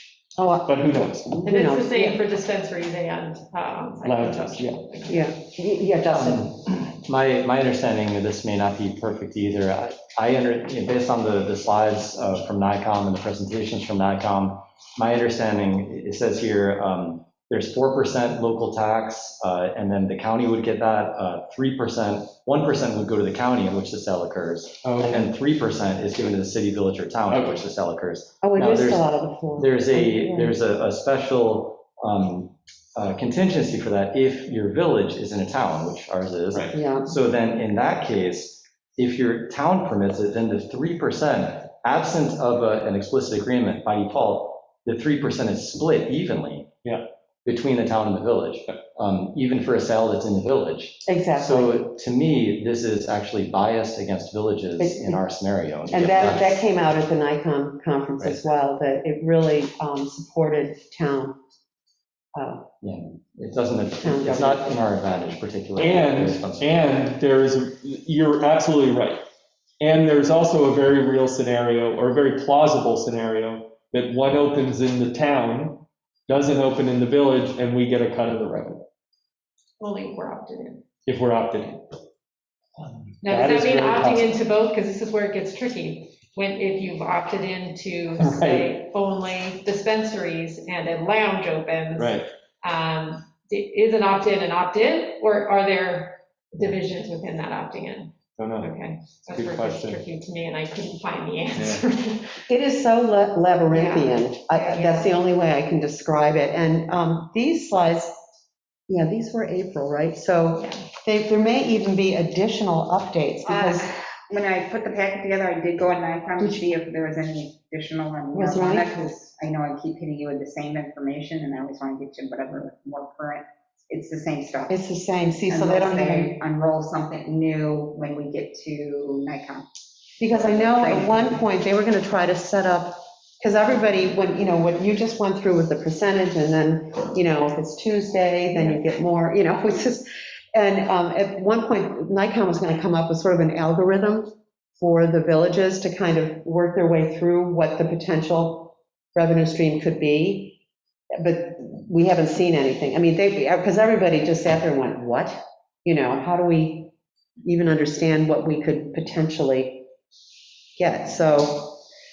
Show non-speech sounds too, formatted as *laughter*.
Oh, uh, but who knows? who and it's the knows? same for dispensaries and. um, like- Lounges, yeah. Yeah, yeah, Dustin. Um, My, my understanding of this may not be perfect either. I- I, under- you know, based on the, the slides uh, from NICOM and the presentations from NICOM, my understanding, it says here, um, there's 4% local tax, uh, and then the county would get that, uh, 3%, 1% would go to the county in which the sale occurs, Um, and 3% is given to the city, village, or town in which the sale occurs. Oh, it No, is there's- still out of the four. There's Yeah. a, there's a, a special um, uh, contingency for that if your village is in a town, which ours is. Right. Yeah, So then in that case, if your town permits it, then the 3%, absent of a- an explicit agreement by default, the 3% is split evenly. Yeah. Between the town and the village, um, even for a sale that's in the village. exactly. So to me, this is actually biased against villages in our scenario. And that, that came out at the NICOM conference as well, that it really um, supported town. It doesn't, it's not in our advantage particularly. And, and there is, a- you're absolutely right. And there's also a very real scenario, or a very plausible scenario, that one opens in the town, doesn't open in the village, and we get a cut of the revenue Only we're opted in. if we're opted in. Now, That is does that mean very opting possible. into both? Because this is where it gets tricky. When, if you've *laughs* opted into, say, only dispensaries and a lounge opens. Right. um, Is an opt-in an opt-in, or are there divisions within that opting in? Don't know. Okay. that's Good where it gets question. Tricky to me, and I couldn't find the answer. It is so la- labyrinthian. I- Yeah. That's the only way I can describe it. And um, these slides, yeah, these were April, right? So Yeah. they- there may even be additional updates because Uh, When I put the packet together, I did go on Nikon to see if there was any additional on Was there marijuana, because I know I keep hitting you with the same information, and I always want to get you whatever more current. It's the same stuff. it's the same, see, so they don't Unless have, Unroll something new when we get to Nikon. because I know at one point, they were going to try to set up, because everybody, when, you know, what you just went through with the percentage, and then, you know, if it's Tuesday, then you get more, you know, *laughs* it's just, and um, at one point, Nikon was going to come up with sort of an algorithm for the villages to kind of work their way through what the potential revenue stream could be, but we haven't seen anything. I mean, they, because everybody just sat there and went, what? You know, how do we even understand what we could potentially get? So